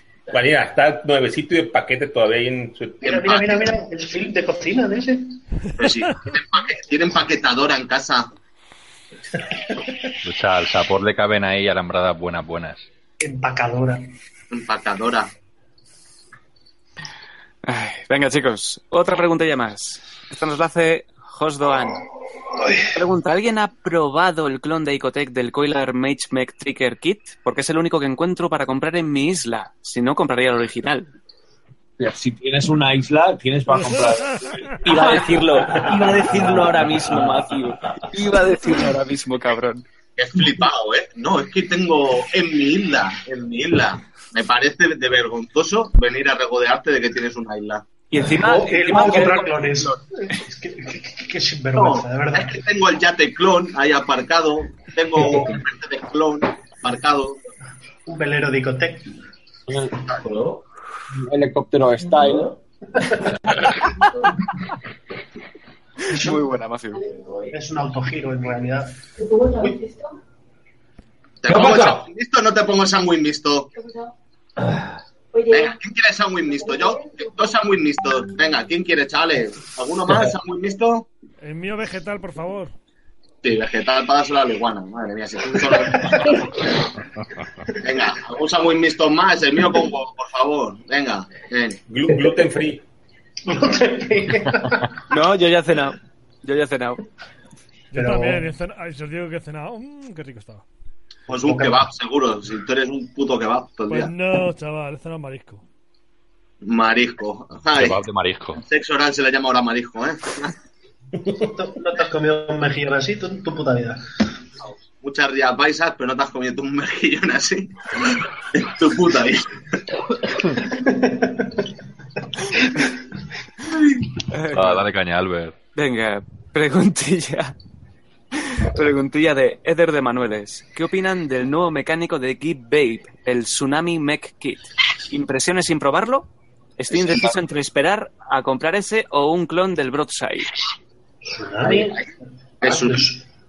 Vale, mira, está nuevecito y de paquete todavía ahí en su... Mira, mira, mira, mira, el film de cocina de ese. Pero sí, tiene empaque- tiene empaquetadora en casa. O sea, al Sapor le caben ahí alambradas buenas, buenas. Empacadora. Empacadora. Ay, venga, chicos, otra preguntilla más. Esta nos la hace Josdoan. Pregunta, ¿alguien ha probado el clon de Icotec del Coiler Mage Mech Trigger Kit? Porque es el único que encuentro para comprar en mi isla. Si no, compraría el original. Si tienes una isla, tienes para comprar. Iba a decirlo, iba a decirlo ahora mismo, Matthew. Iba a decirlo ahora mismo, cabrón. Qué flipado, ¿eh? No, es que tengo en mi isla, en mi isla. Me parece de vergonzoso venir a regodearte de que tienes una isla. Y encima, No, que encima no querer- comprar clones. Es que, que, que- que No, sinvergüenza, de es verdad. que tengo el yate clon ahí aparcado, tengo un de clon aparcado. Un velero de Icotec. ¿No? Helicóptero style. Muy buena, Matthew. Es un autogiro en realidad. ¿Te pongo otra vez esto? ¿Te ¿Qué ha pongo pasado? sándwich mixto o no te pongo sándwich mixto? ¿Qué ha pasado? Oye, Venga, ¿quién quiere sándwich mixto? Yo, dos sándwich mixtos. Venga, ¿quién quiere, chavales? ¿Alguno más sándwich mixto? el mío vegetal, por favor. Sí, vegetal para dárselo a la iguana. Madre mía, si es un solo... Venga, algún sándwich mixto más, el mío con huevo, por favor. Venga, ven. Glu- gluten free. No, yo ya he cenado. Yo ya he cenado. Yo Pero- también, he cena- ay, se os digo que he cenado. Mm, qué rico estaba. Pues un kebab, seguro. Si tú eres un puto kebab todo el Pues día. no, chaval, he cenado marisco. Marisco. Ay, Kebab de marisco. sexo oral se le llama ahora marisco, ¿eh? No, no te has comido un mejillón así tú- tu puta vida. Muchas rías paisas, pero no te has comido tú un mejillón así. tu puta vida. Ah, dale caña, Albert. Venga, preguntilla. Preguntilla de Eder de Manueles. ¿Qué opinan del nuevo mecánico de Geek Babe, el Tsunami Mech Kit? ¿Impresiones sin probarlo? Estoy indeciso entre esperar a comprar ese o un clon del Broadside. Tsunami. Es un-